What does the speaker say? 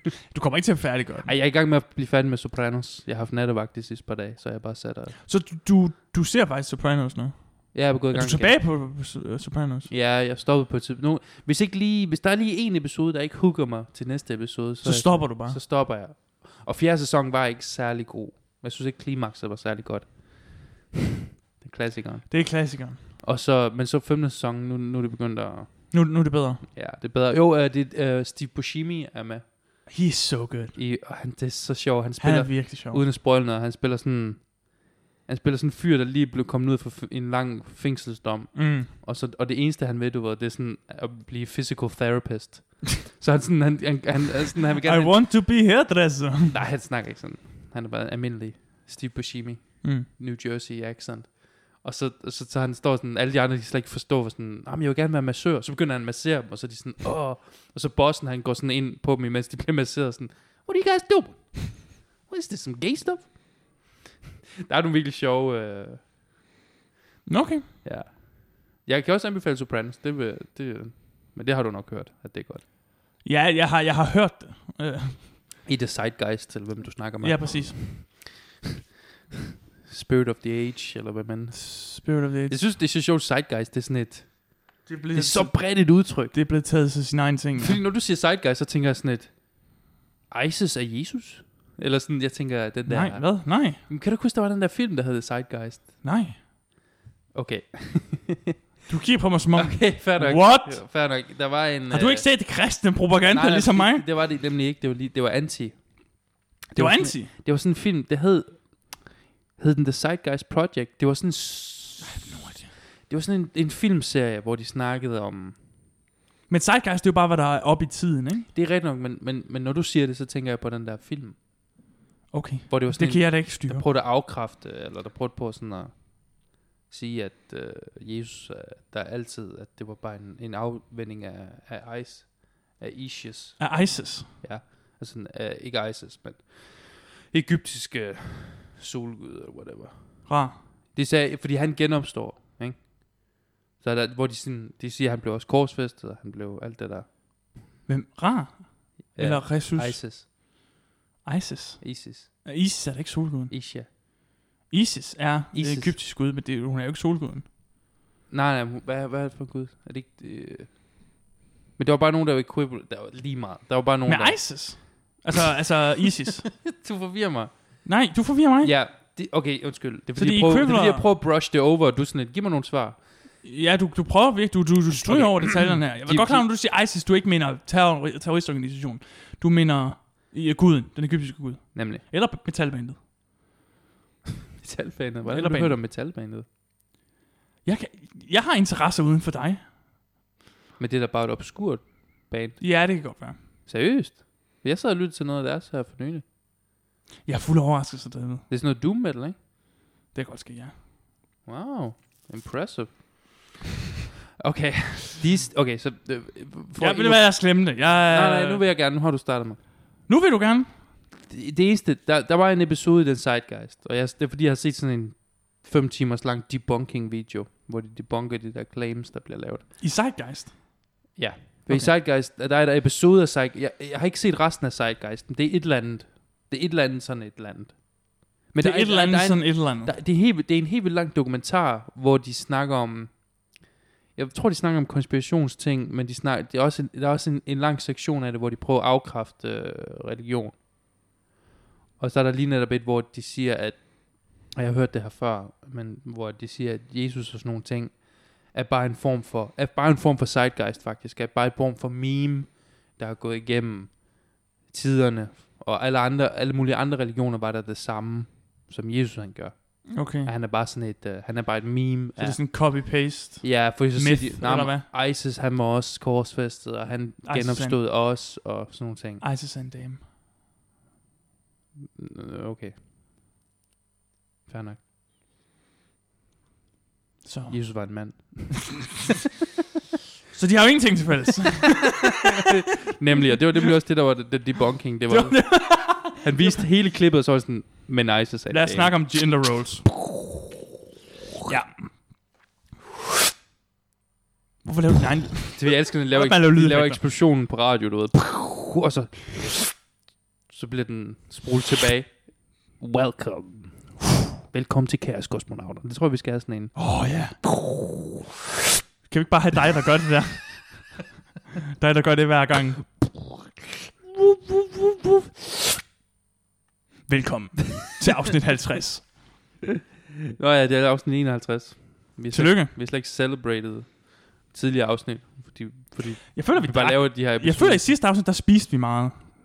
Du kommer ikke til at færdiggøre den. Ej, jeg er i gang med at blive færdig med Sopranos. Jeg har haft nattevagt de sidste par dage, så jeg bare sat og... Så du, du, du ser faktisk Sopranos nu? Jeg er gået i Er gang du tilbage på uh, Sopranos? Igen. Ja, jeg stoppede på et tidspunkt. Nu, hvis, ikke lige, hvis der er lige en episode, der ikke hooker mig til næste episode, så, Så er jeg- stopper du bare. så stopper jeg. Og fjerde sæson var ikke særlig god. Jeg synes ikke, klimakset var særlig godt. det er klassikeren. Det er klassikeren. Og så, men så femte sæson, nu, nu er det begyndt at... Nu, nu er det bedre. Ja, det er bedre. Jo, uh, det, uh, Steve Buscemi er med. He's so good. I, og han, det er så sjovt. Han Han spiller, er han virkelig sjov. uden at spoil noget, han spiller sådan... Han spiller sådan en fyr, der lige blev kommet ud for en lang fængselsdom. Mm. Og, så, og det eneste, han ved, du ved, det er sådan at blive physical therapist. så han, sådan, han, han, han, er sådan, han vil I gerne... want to be hairdresser. nej, han snakker ikke sådan. Han er bare almindelig. Steve Buscemi. Mm. New Jersey accent. Og så, og så, så han står sådan, alle de andre, de slet ikke forstår, hvor sådan, jamen jeg vil gerne være massør. Så begynder han at massere dem, og så er de sådan, åh. Og så bossen, han går sådan ind på dem, imens de bliver masseret, sådan, what do you guys do? What is this, some gay stuff? Der er nogle virkelig sjove, øh, Nå, Okay. ja. Jeg kan også anbefale Sopranos, det, vil, det, men det har du nok hørt, at det er godt. Ja, jeg har, jeg har hørt det. Uh, I The Zeitgeist, til hvem du snakker med. ja, præcis. Spirit of the Age, eller hvad man... Spirit of the Age. Jeg synes, det er så sjovt, Zeitgeist, det er sådan et, Det er det er blevet, så bredt et udtryk. det er blevet taget til sin egen ting. Fordi når du siger zeitgeist, så tænker jeg sådan et, ISIS er Jesus? Eller sådan, jeg tænker, den der... Nej, hvad? Nej, Men Kan du ikke huske, der var den der film, der hed Zeitgeist? nej. Okay. Du kigger på mig som om... Okay, fair nok. What? Ja, Fair nok. Der var en... Har du øh, ikke set kristne propaganda nej, nej, ligesom mig? Det var det nemlig ikke. Det var, lige, det var anti. Det, Det var sådan- anti. Det var sådan en film, det hed... Hed den The Zeitgeist Project. Det var sådan... s- Det var sådan en, en filmserie, hvor de snakkede om... Men Zeitgeist, det er jo bare, hvad der er oppe i tiden, ikke? Det er rigtigt nok, men, men, men når du siger det, så tænker jeg på den der film. Okay. Hvor det var sådan Det kan en, jeg da ikke styre. der prøvede at afkræfte, eller der prøvede på sådan at sige, at øh, Jesus, øh, der altid, at det var bare en, en afvending af, af Ice, af Isis. Af ISIS. Altså, sådan, øh, ikke ISIS, men egyptiske solgud, eller whatever. Rar. De sagde, fordi han genopstår, ikke? Så er der, hvor de, sådan, de siger, at han blev også korsfæstet, og han blev alt det der. Hvem? Rar? Ja, Eller Jesus? ISIS. ISIS. ISIS. Ja, ISIS er da ikke solguden. Isha. ISIS er ISIS. ISIS. egyptisk gud, men det, hun er jo ikke solguden. Nej, nej, hun- hvad, hvad er det for en gud? Er det ikke... Øh... Men der var bare nogen, der var equivalent. Der var lige meget. Der var bare nogen, Men der... ISIS? Altså, altså ISIS. Du forvirrer mig. Nej, du forvirrer mig. Ja, det, okay, undskyld. Det er fordi, Fordi jeg prøver, det er, fordi equivalent- jeg prøver at brush det over, og du er sådan lidt, giv mig nogle svar. Ja, du, du prøver virkelig, du, du, du stryger Okay. over detaljerne her. Jeg De- var godt klar, de- når du siger ISIS, du ikke mener terror, terroristorganisation. Du mener ja, guden, den egyptiske gud. Nemlig. Eller metalbandet. Metalbandet. Hvordan har Eller du banen. hørt om metalbandet? Jeg, kan, jeg har interesser uden for dig. Men det er da bare et obskurt band. Ja, det kan godt være. Seriøst? Jeg sad og lyttede til noget af deres her for nylig. Jeg er fuld af overraskelser dernede. Det er sådan noget doom metal, ikke? Det kan godt ske, ja. Wow, impressive. Okay, de, er st- okay så... Øh, for Jeg vil være, jeg slemme det. Jeg, Nej, nej, nu vil jeg gerne. Nu har du startet mig. nu vil du gerne. Det, det eneste... Der, der var en episode i den Sidegeist, og jeg, det er fordi, jeg har set sådan en 5 timers lang debunking-video, hvor de debunker de der claims, der bliver lavet. I Zeitgeist. Ja. Okay. I Okay. Sidegeist, der er der episode af Sidegeist. Jeg, jeg har ikke set resten af Sidegeist, men det er et eller andet. Det er et eller andet sådan et eller andet. Men Men det er der et eller andet, der er en- sådan et eller andet. Der, det, er helt, vildt- det er en helt vildt lang dokumentar, hvor de snakker om... Jeg tror, de snakker om konspirationsting, men de snakker, det er også en, der er også en, en lang sektion af det, hvor de prøver at afkræfte øh, religion. Og så er der lige netop et, hvor de siger, at... Og jeg har hørt det her før, men hvor de siger, at Jesus og sådan nogle ting, er bare en form for... Er bare en form for zeitgeist, faktisk. Er bare en form for meme, der er gået igennem tiderne. Og alle, andre, alle mulige andre religioner var der det samme, som Jesus han gør. Okay. Ja, Han er bare sådan et, uh, han er bare et meme. Mm. Så det af- er sådan copy-paste. ja, for så myth, siger de, nah, eller hvad? ISIS, han var også korsfæstet, og han han- genopstod os, og sådan nogle ting. ISIS er en dame. Øh, Okay. Fair nok. Så. Jesus var en mand. så de har jo ingenting til fælles. Nemlig, og det var nemlig også det, der var det, det debunking. Det var, Det han viste hele klippet, og så var jeg sådan, men ISIS er Lad os snakke om gender roles. Ja. Hvorfor laver du din egen... Det jeg elsker, når de laver, Hvad man laver eks- de laver lydeffekter. eksplosionen på radio, du ved. Og så, så bliver den sprudt tilbage. Welcome. Velkommen til Kæres Kosmonauter. Det tror jeg, vi skal have sådan en. Åh, oh, ja. Kan vi ikke bare have dig, der gør det der? dig, der gør det hver gang. Velkommen til afsnit 50. Nå ja, det er afsnit 51. Vi er slet, Tillykke. vi er slet ikke celebrated tidligere afsnit, fordi, fordi Jeg føler, vi vi bare drak- laver de her episoder. jeg føler, i sidste afsnit, der spiste vi meget.